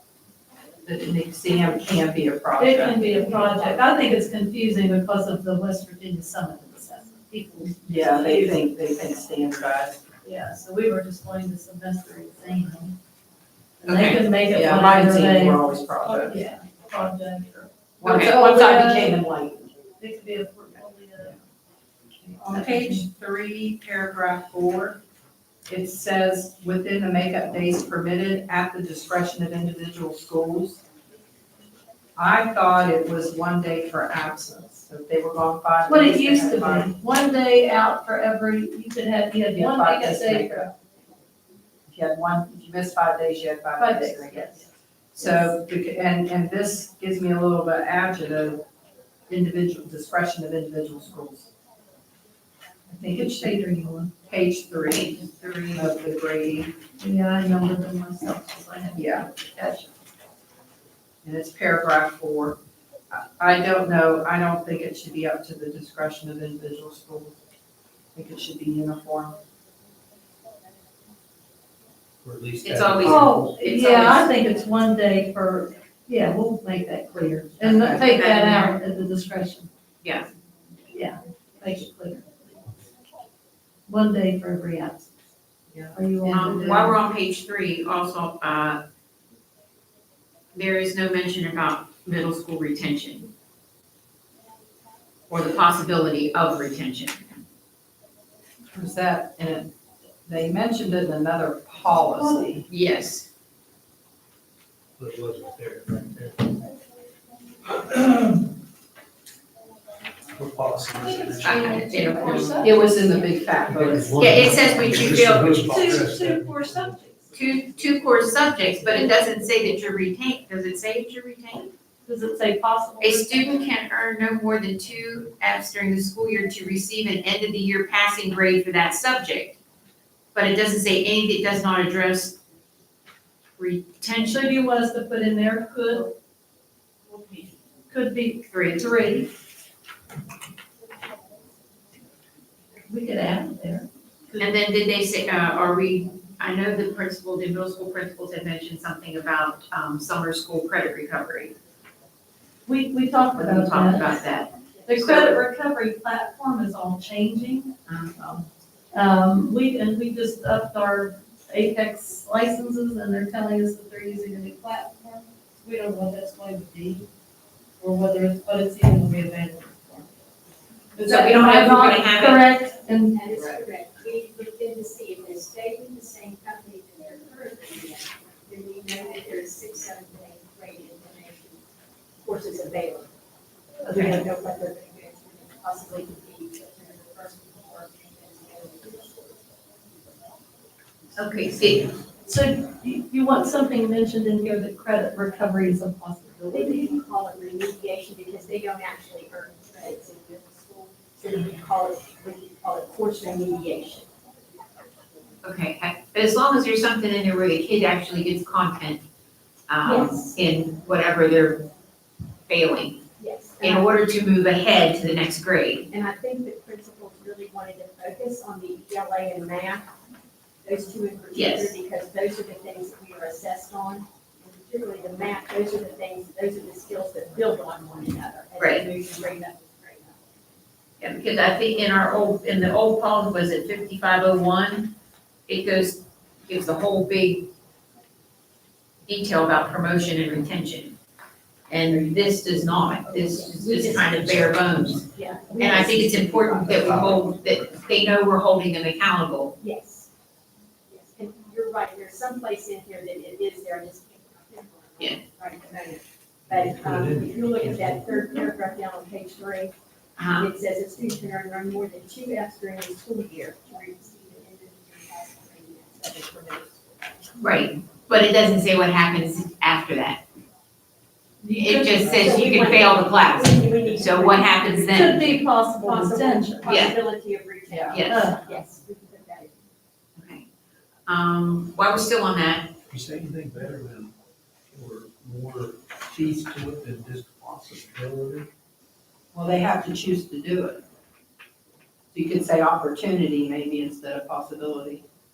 that an exam can be a It project. can be a project. I think it's confusing because of the West Virginia Summit assessment. People, Yeah, they think, they think standardized. yeah, so we were just going to semester exam. And they Okay. could make it Yeah, my whatever team they, were always project. yeah, project or Once, Okay. once I became enlightened. it could be a portfolio. On page three, paragraph four, it says, within the makeup days permitted at the discretion of individual schools. I thought it was one day for absence, So if they were gone five days. What it they used had to five. be, one day out for every, you could have, you had Yeah, one five big days day makeup. for If you had one, if you missed five days, you had five five days, days. I guess. yes. So, beca- and, and this gives me a little bit adjective, individual, discretion of individual schools. I think it Which should page are you on? be page three Page three. of the Grady, Yeah, I numbered them myself, because I had yeah. to catch. and it's paragraph four. I- I don't know, I don't think it should be up to the discretion of individual schools. I think it should be uniform. Or at least. It's have- always- Oh, It's yeah, I always- think it's one day for, yeah, we'll make that clear, and let- take that out at the discretion. Yeah. Yeah, make it clear. One day for every absence. Yeah. Are you on? Um, to while do- we're on page three, also, uh, there is no mention about middle school retention or the possibility of retention. Was that, and it- they mentioned it in another policy. Yes, But it wasn't there, right there. What policy was it? I- I- it appears- It was in the big fat books. Yeah, it says we should build This is Two, who's two policy. core subjects. two, two core subjects, but it doesn't say that you're retained, does it say that you're retained? Does it say possible? A student can earn no more than two Fs during the school year to receive an end of the year passing grade for that subject. But it doesn't say anything, it does not address So retention you want us to put in there could, could be three. three. We could add it there. And then did they say, uh, are we, I know the principal, the middle school principals had mentioned something about, um, summer school credit recovery. We, we talked We about that. talked about that. The credit recovery platform is all changing. Um, we, and we just upped our Apex licenses and they're telling us that they're using a new platform. We don't know what that's going to be or whether, it's what it's even going to be available for. Is So that- we don't know if am I we're gonna have it? Correct, and That is correct. We looked in to see if they stayed with the same company that they're currently in. Then we know that there's six, seven, and eight grade information courses available. But We don't know what they're going to possibly be, if they're the first or the other. Okay, see, so you, you want something mentioned in here that credit recovery is a possibility? They didn't call it remediation because they don't actually earn credits in middle school. So they would call it, we would call it course remediation. okay, I- as long as there's something in there where the kid actually gets content, um, Yes. in whatever they're failing, Yes. in order to move ahead to the next grade. And I think the principals really wanted to focus on the ELA and math, those two in particular, Yes. because those are the things that we are assessed on. And particularly the math, those are the things, those are the skills that build on one another. as they Right. move from grade up to grade up. Yeah, because I think in our old, in the old policy, was it fifty-five oh one? It goes, gives the whole big detail about promotion and retention. And this does not, this is just kind of bare bones. Yeah. And I think it's important that we hold, that they know we're holding them accountable. Yes. Yes, And you're right, there's some place in here that it is there, I just can't. Yeah. Right at the moment. But um, if you look at that third paragraph down on page three, Uh-huh. It says a student can earn no more than two Fs during the school year to receive an individual pass grade that's subject for middle school. Right, but it doesn't say what happens after that. It just says you can fail the class. We- we need- So what happens then? Could be possible Possible, retention. possibility of retail. Yes, Yes, we can put that in. okay. Um, while we're still on that, You say anything better than, or more teeth to it than just possibility? Well, they have to choose to do it. You could say opportunity maybe instead of possibility.